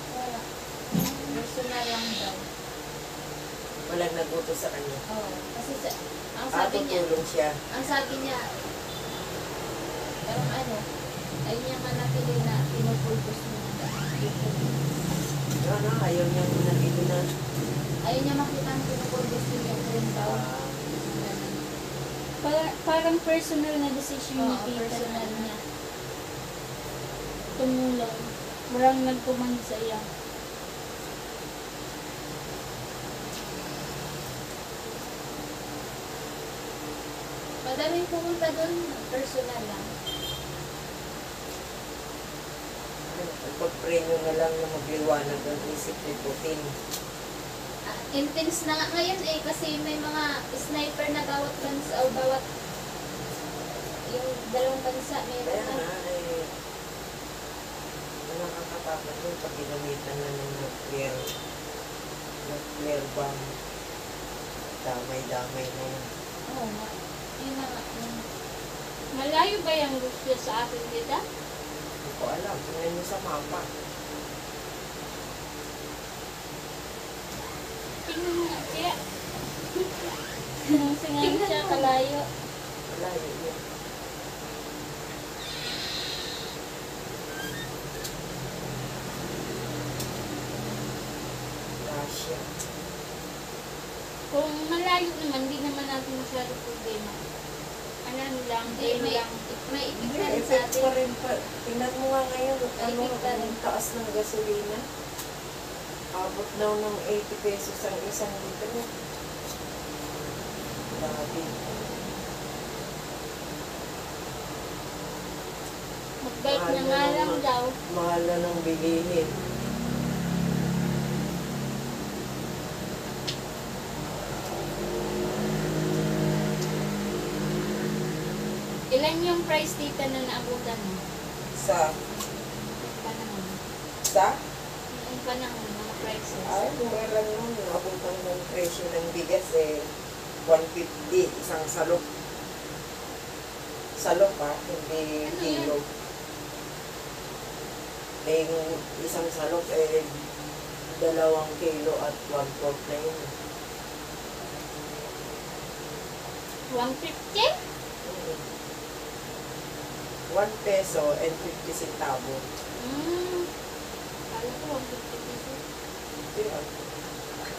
Wala. Personal lang daw. Walang naguto sa kanya. Oo. Kasi sa, ang Ah, sabi niya, tutulong siya. ang sabi niya, parang ano, ayun niya manatili na pinupulbos mo na. Ano, ayaw niya muna dito na. Ayun niya makita ang pinupulbos mo yung rin daw. Ah, Ganun. Para, parang personal na decision ni Oo, Peter personal na niya. tumulong. Walang nagkumand sa iya. Madaming pumunta doon, personal lang. ano, Pag-pray nyo na lang na magliwanag ang isip ni Putin. Intense na nga ngayon eh, kasi may mga sniper na bawat bansa, o bawat yung dalawang bansa, mga nga, eh, nakakatakot yun pag ginamitan na ng nuclear, nuclear bomb. Damay-damay na yun. Oo nga. Yun na nga. Malayo ba yung Russia sa atin dito? Hindi ko alam. Tingnan nyo sa mapa. Tingnan nga siya. Singayon siya kalayo. Malayo yun. Russia. Kung malayo naman, di naman natin masyado problema. ano lang, Hindi, eh, may, lang. may Hindi, ipit na rin sa atin. pa rin pa. Tingnan mo nga ngayon, ano, ang taas ng gasolina. Abot daw ng 80 pesos ang isang litro. Grabe. Mahal na nga lang daw. Mahal na ng bilihin. Ilan yung price dito na naabutan mo? Sa, Panahon. sa, Yung panahon. Ay, mura lang nun. Abutan ng presyo ng bigas eh, 150, isang salok. Salok ha, hindi Ano kilo. Eh, isang salok eh, dalawang kilo at one fourth na yun. 150? 1 peso and 50 centavo. Hmm. Kala ko 150 Kaya,